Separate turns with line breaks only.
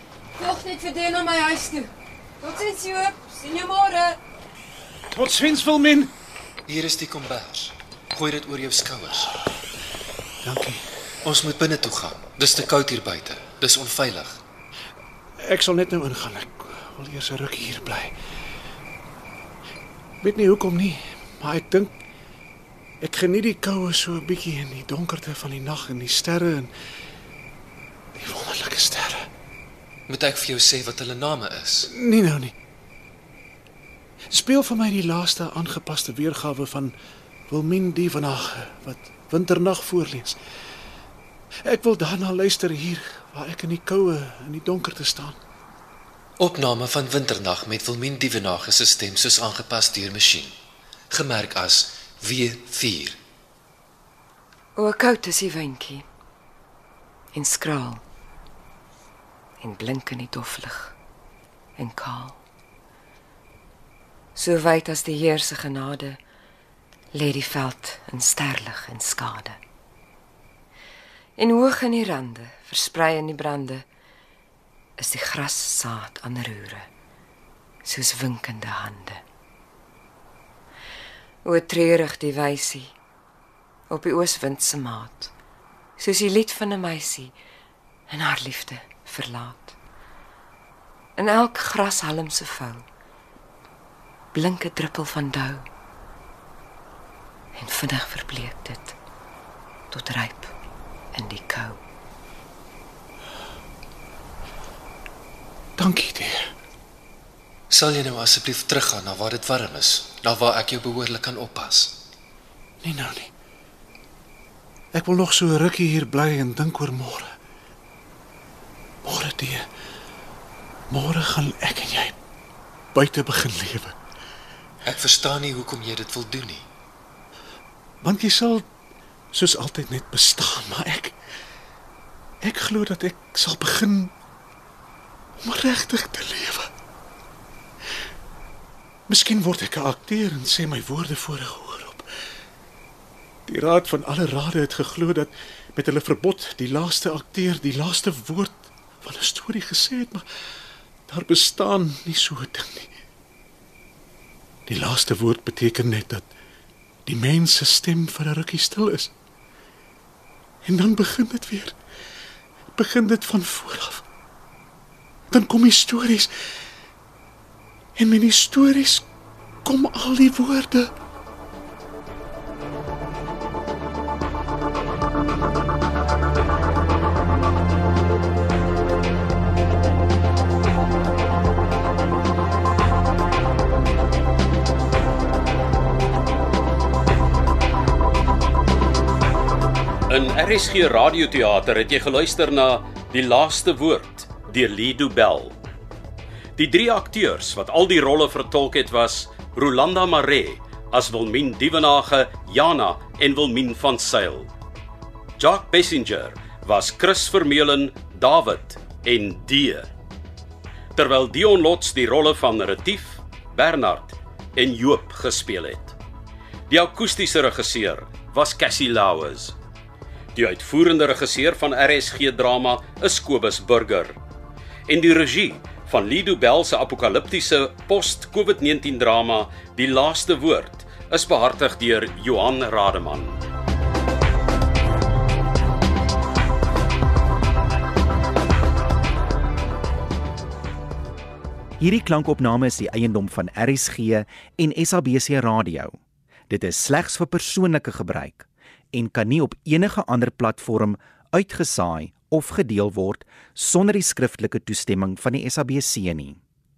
Nog net vir deel na my huis toe. Totsiens Joop, sien jou môre.
Tot sins wil men.
Hier is die kombers. Gooi dit oor jou skouers.
Dankie.
Ons moet binne toe gaan. Dis te koud hier buite. Dis onveilig.
Ek sal net nou ingaan. Ek wil eers 'n ruk hier bly. Weet nie hoekom nie, maar ek dink ek geniet die koue so 'n bietjie in die donkerte van die nag en die sterre en die wonderlike sterre.
Moet ek vir jou sê wat hulle name is?
Nee nou nie. Speel vir my die laaste aangepaste weergawe van Wilmien die vanage wat winternag voorlees. Ek wil daarna luister hier waar ek in die koue en die donkerte staan.
Opname van Winternag met Wilmien Dievenage se stem soos aangepas deur masjien. Gemerk as W4.
O, koud is die windjie. En skraal. En blink in die doflig. En kaal. So wyd as die Heer se genade lê die veld in sterlig en skade. En hoog in die rande, versprei in die brande, is die gras saad aan roere, soos winkende hande. O treurig die wysie op die ooswind se maat, soos die lied van 'n meisie in haar liefde verlaat. In elk grashalm se vou blink 'n druppel van dou en vinnig verbleek dit tot ryp in die kou.
Dankie, dear.
Sal jy nou asseblief teruggaan na waar dit warm is, na waar ek jou behoorlik kan oppas.
Nee nou nie. Ek wil nog so 'n rukkie hier bly en dink oor môre. Môre, dear. Môre gaan ek en jy buite begin lewe.
Ek verstaan nie hoekom jy dit wil doen nie.
Want jy sal soos altyd net bestaan, maar ek ek glo dat ek sal begin om regtig te lewe. Miskien word ek 'n akteur en sê my woorde voor 'n gehoor op. Die raad van alle rade het geglo dat met hulle verbod die laaste akteur die laaste woord van 'n storie gesê het, maar daar bestaan nie so 'n ding nie. Die laaste woord beteken net dat die mens se stem vir 'n rukkie stil is. En dan begin dit weer. Begin dit van voor af. Dan kom die stories. En met die stories kom al die woorde.
In RSG Radioteater het jy geluister na Die Laaste Woord deur Lido Bell. Die drie akteurs wat al die rolle vertolk het was Rolanda Maree as Wilmien Dievenage, Jana en Wilmien van Sail. Jacques Passenger was Chris Vermeulen, David en D. Terwyl Dion Lots die rolle van Retief, Bernard en Joop gespeel het. Die akoestiese regisseur was Cassie Louws. Die uitvoerende regisseur van RSG drama is Kobus Burger. En die regie van Lido Bell se apokaliptiese post-COVID-19 drama Die Laaste Woord is behartig deur Johan Rademan.
Hierdie klankopname is die eiendom van RSG en SABC Radio. Dit is slegs vir persoonlike gebruik en kan nie op enige ander platform uitgesaai of gedeel word sonder die skriftelike toestemming van die SABC nie.